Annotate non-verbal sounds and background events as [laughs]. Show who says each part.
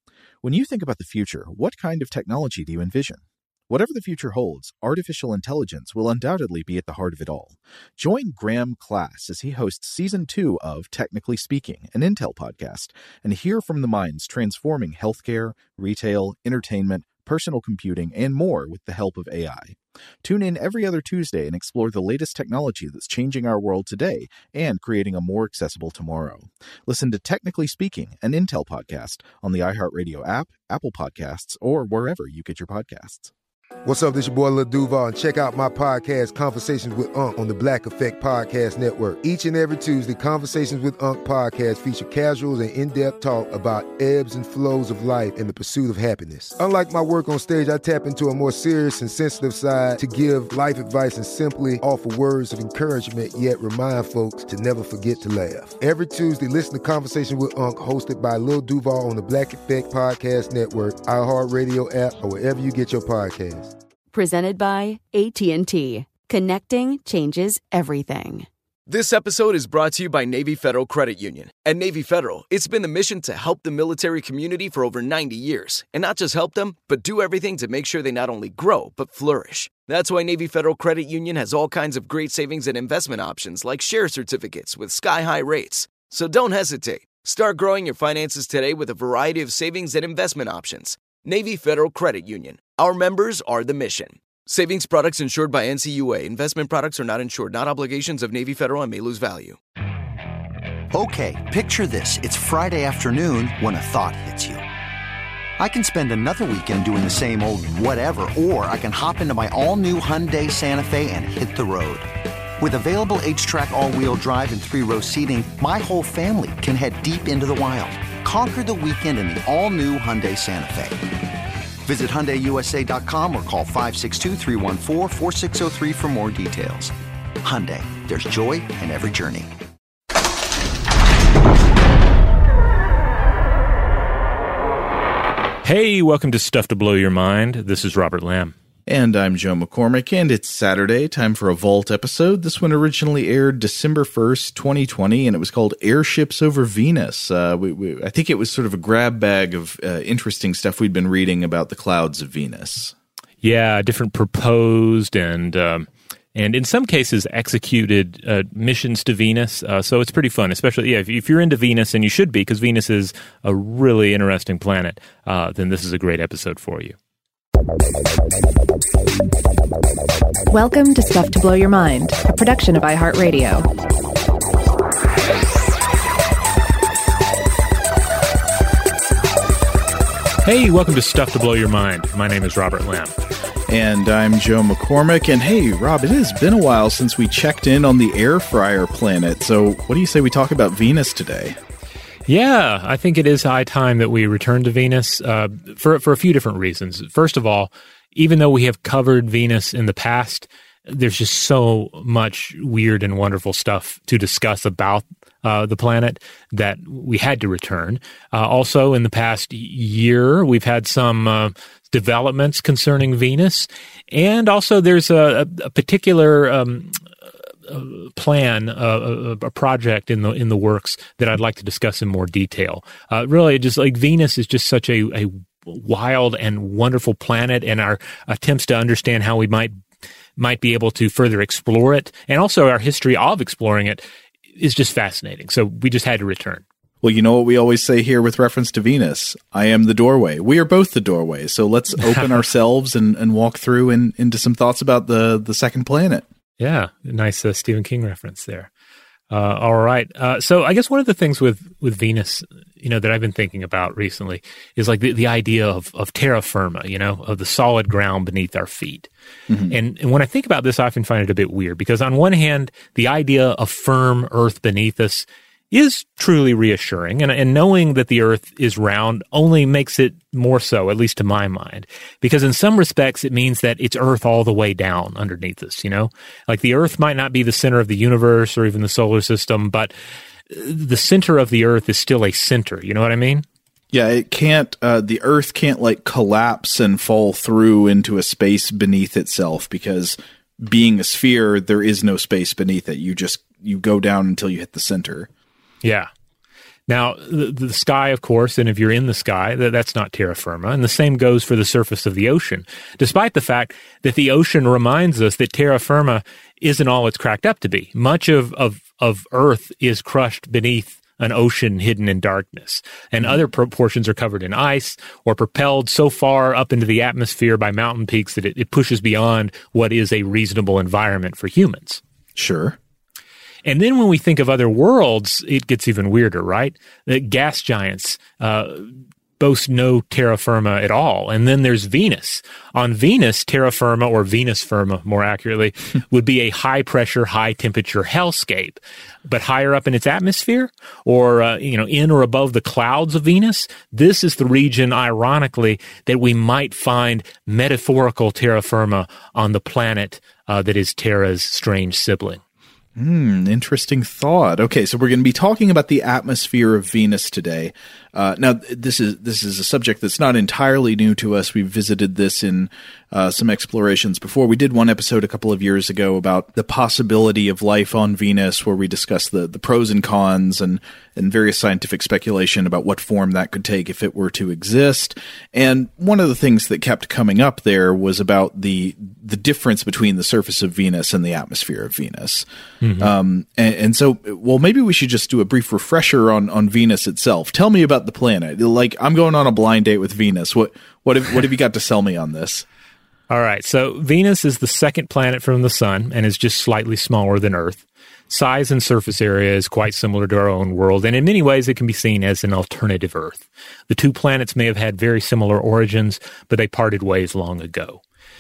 Speaker 1: When you think about the future, what kind of technology do you envision? Whatever the future holds, artificial intelligence will undoubtedly be at the heart of it all. Join Graham Klass as he hosts season two of Technically Speaking, an Intel podcast, and hear from the minds transforming healthcare, retail, entertainment, personal computing, and more with the help of AI. Tune in every other Tuesday and explore the latest technology that's changing our world today and creating a more accessible tomorrow. Listen to Technically Speaking, an Intel podcast on the iHeartRadio app, Apple Podcasts, or wherever you get your podcasts.
Speaker 2: What's up? This your boy Lil Duval, and check out my podcast, Conversations with Unc, on the Black Effect Podcast Network. Each and every Tuesday, Conversations with Unc podcast feature casuals and in-depth talk about ebbs and flows of life and the pursuit of happiness. Unlike my work on stage, I tap into a more serious and sensitive side to give life advice and simply offer words of encouragement, yet remind folks to never forget to laugh. Every Tuesday, listen to Conversations with Unc, hosted by Lil Duval on the Black Effect Podcast Network, iHeartRadio app, or wherever you get your podcasts
Speaker 3: presented by AT&T. Connecting changes everything.
Speaker 4: This episode is brought to you by Navy Federal Credit Union. At Navy Federal, it's been the mission to help the military community for over 90 years. And not just help them, but do everything to make sure they not only grow, but flourish. That's why Navy Federal Credit Union has all kinds of great savings and investment options like share certificates with sky high rates. So don't hesitate. Start growing your finances today with a variety of savings and investment options. Navy Federal Credit Union. Our members are the mission. Savings products insured by NCUA. Investment products are not insured, not obligations of Navy Federal and may lose value.
Speaker 5: Okay, picture this. It's Friday afternoon when a thought hits you. I can spend another weekend doing the same old whatever, or I can hop into my all new Hyundai Santa Fe and hit the road. With available HTRAC, all wheel drive, and three row seating, my whole family can head deep into the wild. Conquer the weekend in the all-new Hyundai Santa Fe. Visit HyundaiUSA.com or call 562 for more details. Hyundai, there's joy in every journey.
Speaker 6: Hey, welcome to Stuff to Blow Your Mind. This is Robert Lamb.
Speaker 1: And I'm Joe McCormick, and it's Saturday, time for a Vault episode. This one originally aired December 1st, 2020, and it was called Airships Over Venus. Uh, we, we, I think it was sort of a grab bag of uh, interesting stuff we'd been reading about the clouds of Venus.
Speaker 6: Yeah, different proposed and. Um, and in some cases executed uh, missions to Venus. Uh, so it's pretty fun, especially yeah, if, if, you're into Venus, and you should be, because Venus is a really interesting planet. Uh, then this is a great episode for you.
Speaker 7: Welcome to Stuff to Blow Your Mind, a production of iHeartRadio.
Speaker 6: Hey, welcome to Stuff to Blow Your Mind. My name is Robert Lamb.
Speaker 1: And I'm Joe McCormick. And hey, Rob, it has been a while since we checked in on the air fryer planet. So, what do you say we talk about Venus today?
Speaker 6: Yeah, I think it is high time that we return to Venus uh, for for a few different reasons. First of all, even though we have covered Venus in the past, there's just so much weird and wonderful stuff to discuss about uh, the planet that we had to return. Uh, also, in the past year, we've had some uh, developments concerning Venus, and also there's a, a particular um, plan, a, a, project in the in the works that I'd like to discuss in more detail. Uh, really, just like Venus is just such a, a wild and wonderful planet, and our attempts to understand how we might might be able to further explore it, and also our history of exploring it is just fascinating. So we just had to return.
Speaker 1: Well, you know what we always say here with reference to Venus? I am the doorway. We are both the doorway. So let's open [laughs] ourselves and, and walk through and into some thoughts about the, the second planet.
Speaker 6: Yeah, nice uh, Stephen King reference there. Uh, all right. Uh, so I guess one of the things with, with Venus, you know, that I've been thinking about recently is like the, the idea of, of terra firma, you know, of the solid ground beneath our feet. Mm-hmm. And, and when I think about this, I often find it a bit weird because on one hand, the idea of firm earth beneath us is truly reassuring. And, and knowing that the earth is round only makes it more so, at least to my mind, because in some respects, it means that it's earth all the way down underneath us, you know? Like the earth might not be the center of the universe or even the solar system, but the center of the earth is still a center. You know what I mean?
Speaker 1: Yeah, it can't, uh, the earth can't like collapse and fall through into a space beneath itself because being a sphere, there is no space beneath it. You just, you go down until you hit the center.
Speaker 6: Yeah. Now, the, the, sky, of course, and if you're in the sky, that, that's not terra firma. And the same goes for the surface of the ocean, despite the fact that the ocean reminds us that terra firma isn't all it's cracked up to be. Much of, of, of Earth is crushed beneath an ocean hidden in darkness, and other mm-hmm. portions are covered in ice or propelled so far up into the atmosphere by mountain peaks that it, it pushes beyond what is a reasonable environment for humans.
Speaker 1: Sure.
Speaker 6: And then when we think of other worlds, it gets even weirder, right? The gas giants uh, boast no terra firma at all. And then there's Venus. On Venus, terra firma, or Venus firma more accurately, [laughs] would be a high pressure, high temperature hellscape. But higher up in its atmosphere, or, uh, you know, in or above the clouds of Venus, this is the region, ironically, that we might find metaphorical terra firma on the planet uh, that is Terra's strange sibling.
Speaker 1: Hmm, interesting thought. Okay, so we're going to be talking about the atmosphere of Venus today. Uh, now, this is this is a subject that's not entirely new to us. We've visited this in uh, some explorations before. We did one episode a couple of years ago about the possibility of life on Venus, where we discussed the the pros and cons and and various scientific speculation about what form that could take if it were to exist. And one of the things that kept coming up there was about the the difference between the surface of Venus and the atmosphere of Venus. Mm-hmm. Um, and, and so, well, maybe we should just do a brief refresher on on Venus itself. Tell me about the planet. Like I'm going on a blind date with Venus. What what have, what have you got to sell me on this?
Speaker 6: All right. So Venus is the second planet from the sun and is just slightly smaller than Earth. Size and surface area is quite similar to our own world, and in many ways it can be seen as an alternative Earth. The two planets may have had very similar origins, but they parted ways long ago.